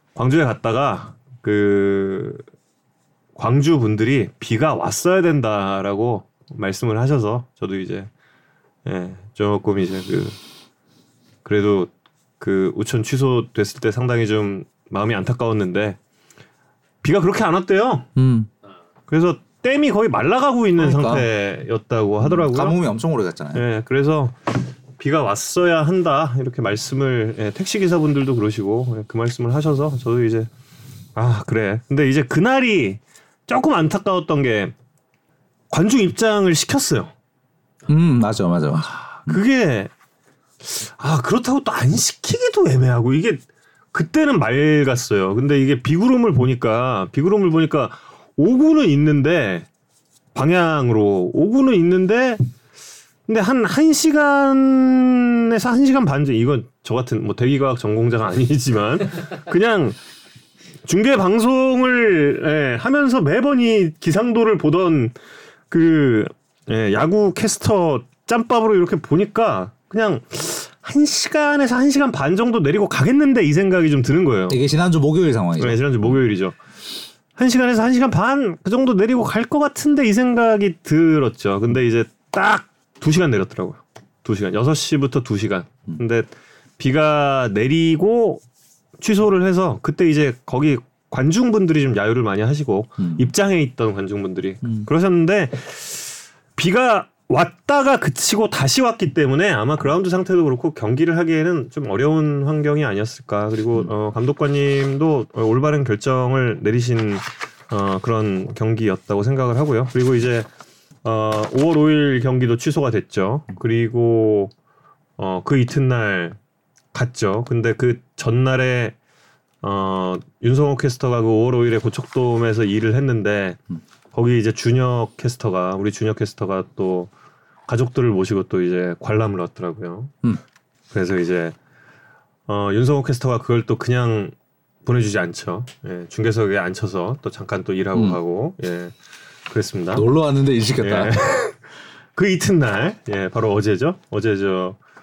광주에 갔다가 그, 광주 분들이 비가 왔어야 된다라고 말씀을 하셔서 저도 이제 예, 조금 이제 그 그래도 그 우천 취소됐을 때 상당히 좀 마음이 안타까웠는데 비가 그렇게 안 왔대요. 음. 그래서 댐이 거의 말라가고 있는 그러니까. 음, 상태였다고 하더라고요. 가뭄이 엄청 오래 갔잖아요. 예, 그래서 비가 왔어야 한다 이렇게 말씀을 예, 택시 기사분들도 그러시고 예, 그 말씀을 하셔서 저도 이제 아 그래. 근데 이제 그날이 조금 안타까웠던 게 관중 입장을 시켰어요. 음, 맞아, 맞아, 맞아. 그게 아 그렇다고 또 안 시키기도 애매하고 이게 그때는 맑았어요. 근데 이게 비구름을 보니까 비구름을 보니까 오구는 있는데 방향으로 오구는 있는데 근데 한 1시간에서 1시간 반 정도 이건 저 같은 뭐 대기과학 전공자가 아니지만 그냥 중계 방송을 예, 하면서 매번 이 기상도를 보던 그 예, 야구 캐스터 짬밥으로 이렇게 보니까 그냥 한 시간에서 한 시간 반 정도 내리고 가겠는데 이 생각이 좀 드는 거예요. 이게 지난주 목요일 상황이죠. 네, 지난주 목요일이죠. 한 시간에서 한 시간 반 그 정도 내리고 갈 것 같은데 이 생각이 들었죠. 근데 이제 딱 두 시간 내렸더라고요. 두 시간 여섯 시부터 두 시간. 음. 근데 비가 내리고 취소를 해서 그때 이제 거기 관중분들이 좀 야유를 많이 하시고 음. 입장에 있던 관중분들이 음. 그러셨는데 비가 왔다가 그치고 다시 왔기 때문에 아마 그라운드 상태도 그렇고 경기를 하기에는 좀 어려운 환경이 아니었을까 그리고 어, 감독관님도 어, 올바른 결정을 내리신 어, 그런 경기였다고 생각을 하고요 그리고 이제 어, 5월 5일 경기도 취소가 됐죠 그리고 어, 그 이튿날 갔죠 근데 그 전날에 어, 윤성호 캐스터가 그 5월 5일에 고척돔에서 일을 했는데 음. 거기 이제 준혁 캐스터가 우리 준혁 캐스터가 또 가족들을 모시고 또 이제 관람을 왔더라고요. 음. 그래서 이제 어, 윤성호 캐스터가 그걸 또 그냥 보내주지 않죠. 예, 중계석에 앉혀서 또 잠깐 또 일하고 음. 가고 예, 그랬습니다. 놀러 왔는데 일시켰다. 예. 그 이튿날 예 바로 어제죠 어제 저